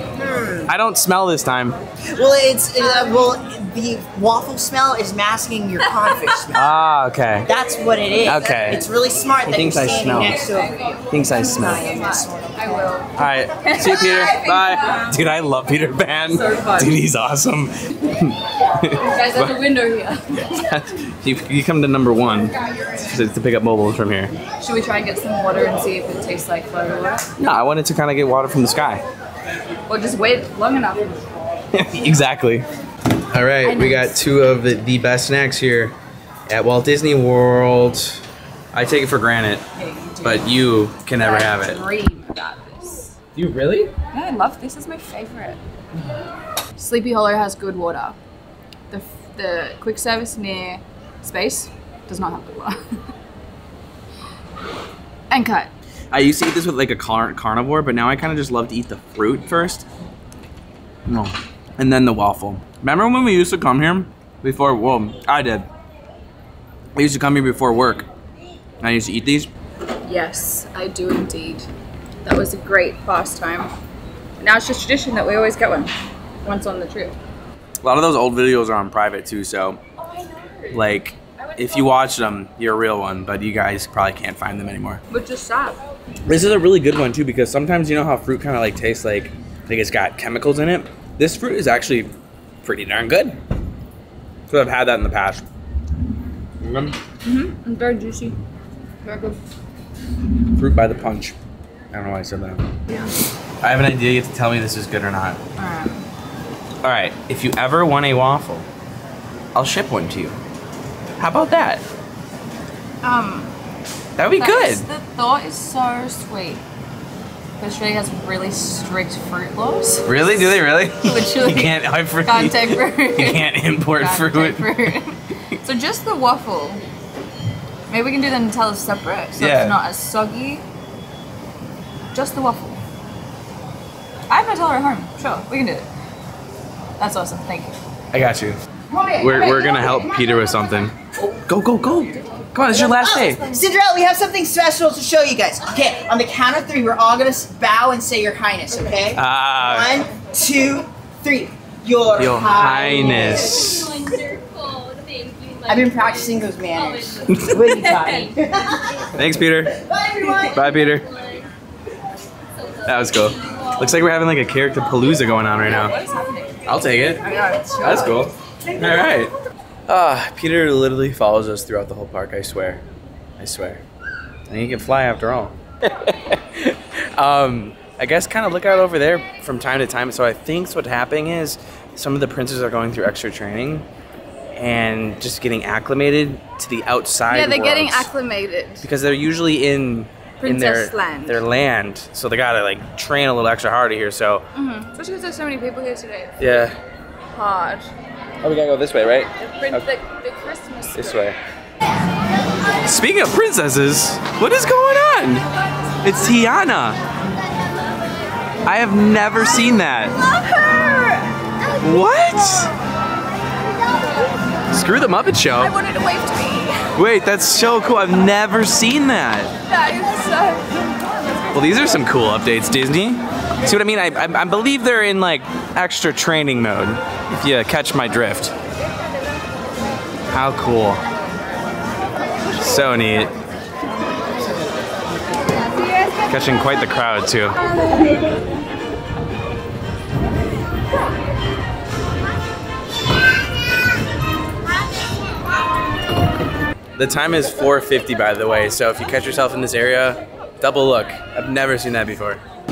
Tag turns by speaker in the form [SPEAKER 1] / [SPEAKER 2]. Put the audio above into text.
[SPEAKER 1] I don't smell this time.
[SPEAKER 2] Well, it's uh, well, the waffle smell is masking your codfish smell.
[SPEAKER 1] Ah, okay.
[SPEAKER 2] That's what it is.
[SPEAKER 1] Okay.
[SPEAKER 2] It's really smart that
[SPEAKER 1] thinks
[SPEAKER 2] you're
[SPEAKER 1] I smell.
[SPEAKER 2] next to a
[SPEAKER 1] Thinks I smell.
[SPEAKER 3] I will.
[SPEAKER 1] All right. See you, Peter. Bye. Dude, I love Peter Pan.
[SPEAKER 3] So fun.
[SPEAKER 1] Dude, he's awesome.
[SPEAKER 3] You guys at the window here.
[SPEAKER 1] you, you come to number one to, to pick up mobiles from here.
[SPEAKER 3] Should we try and get some water and see if it tastes like photo water?
[SPEAKER 1] No, I wanted to kind of get water from the sky.
[SPEAKER 3] Or just wait long enough?
[SPEAKER 1] exactly. All right, we got two of the, the best snacks here at Walt Disney World. I take it for granted, but you can never have it.
[SPEAKER 3] Dream about this.
[SPEAKER 1] You really?
[SPEAKER 3] Yeah, I love this. Is my favorite. Sleepy Hollow has good water. The the quick service near Space does not have good water. and cut.
[SPEAKER 1] I used to eat this with like a car- carnivore, but now I kind of just love to eat the fruit first. No. And then the waffle. Remember when we used to come here before? Well, I did. I used to come here before work. I used to eat these.
[SPEAKER 3] Yes, I do indeed. That was a great pastime. Now it's just tradition that we always get one once on the trip.
[SPEAKER 1] A lot of those old videos are on private too, so like if you watch them, you're a real one, but you guys probably can't find them anymore.
[SPEAKER 3] Which is sad.
[SPEAKER 1] This is a really good one too because sometimes you know how fruit kind of like tastes like like it's got chemicals in it. This fruit is actually pretty darn good. So I've had that in the past. Mm,
[SPEAKER 3] And very juicy. Very good.
[SPEAKER 1] Fruit by the punch. I don't know why I said that. Yeah. I have an idea. You have to tell me this is good or not.
[SPEAKER 3] Alright.
[SPEAKER 1] All right. If you ever want a waffle, I'll ship one to you. How about that?
[SPEAKER 3] Um,
[SPEAKER 1] That would be
[SPEAKER 3] that
[SPEAKER 1] good.
[SPEAKER 3] is- the thought is so sweet. But Australia has really strict fruit laws.
[SPEAKER 1] Really? Do they really?
[SPEAKER 3] Literally.
[SPEAKER 1] You can't. I fruit.
[SPEAKER 3] Can't take fruit.
[SPEAKER 1] You can't import
[SPEAKER 3] Can't
[SPEAKER 1] fruit.
[SPEAKER 3] fruit. so just the waffle. Maybe we can do the Nutella separate, so
[SPEAKER 1] Yeah.
[SPEAKER 3] it's not as soggy. Just the waffle. I have Nutella at home. Sure, we can do it. That's awesome. Thank you.
[SPEAKER 1] I got you. We're, we're gonna help Peter with something. Go go go! Come on, it's your last day.
[SPEAKER 2] Cinderella, we have something special to show you guys. Okay, on the count of three, we're all gonna bow and say Your Highness. Okay.
[SPEAKER 1] Ah,
[SPEAKER 2] One, two, three. Your,
[SPEAKER 1] Your Highness.
[SPEAKER 2] I've been practicing those manners. With you,
[SPEAKER 1] Thanks, Peter.
[SPEAKER 2] Bye, everyone.
[SPEAKER 1] Bye, Peter. That was cool. Looks like we're having like a character palooza going on right now. I'll take it. That's cool. All right. Ah, Peter literally follows us throughout the whole park. I swear. I swear. And he can fly after all. um, I guess kind of look out over there from time to time. So I think what's happening is some of the princes are going through extra training and just getting acclimated to the outside.
[SPEAKER 3] yeah, they're getting acclimated.
[SPEAKER 1] because they're usually in in their
[SPEAKER 3] land.
[SPEAKER 1] their land, so they gotta like train a little extra harder here. So
[SPEAKER 3] Mhm. Especially because there's so many people here today.
[SPEAKER 1] yeah.
[SPEAKER 3] Hard.
[SPEAKER 1] Oh, we gotta go this way, right?
[SPEAKER 3] The, prin- the, the Christmas.
[SPEAKER 1] This way. Speaking of princesses, what is going on? It's Tiana. I have never seen that. What? Screw the Muppet
[SPEAKER 3] I
[SPEAKER 1] Show.
[SPEAKER 3] wanted to wave to me.
[SPEAKER 1] Wait, that's so cool. I've never seen that.
[SPEAKER 3] That is so.
[SPEAKER 1] Well, these are some cool updates, Disney. See what I mean? I, I, I believe they're in like extra training mode, if you catch my drift. How cool. So neat. Catching quite the crowd, too. The time is 4.50 by the way, so if you catch yourself in this area, double look. I've never seen that before.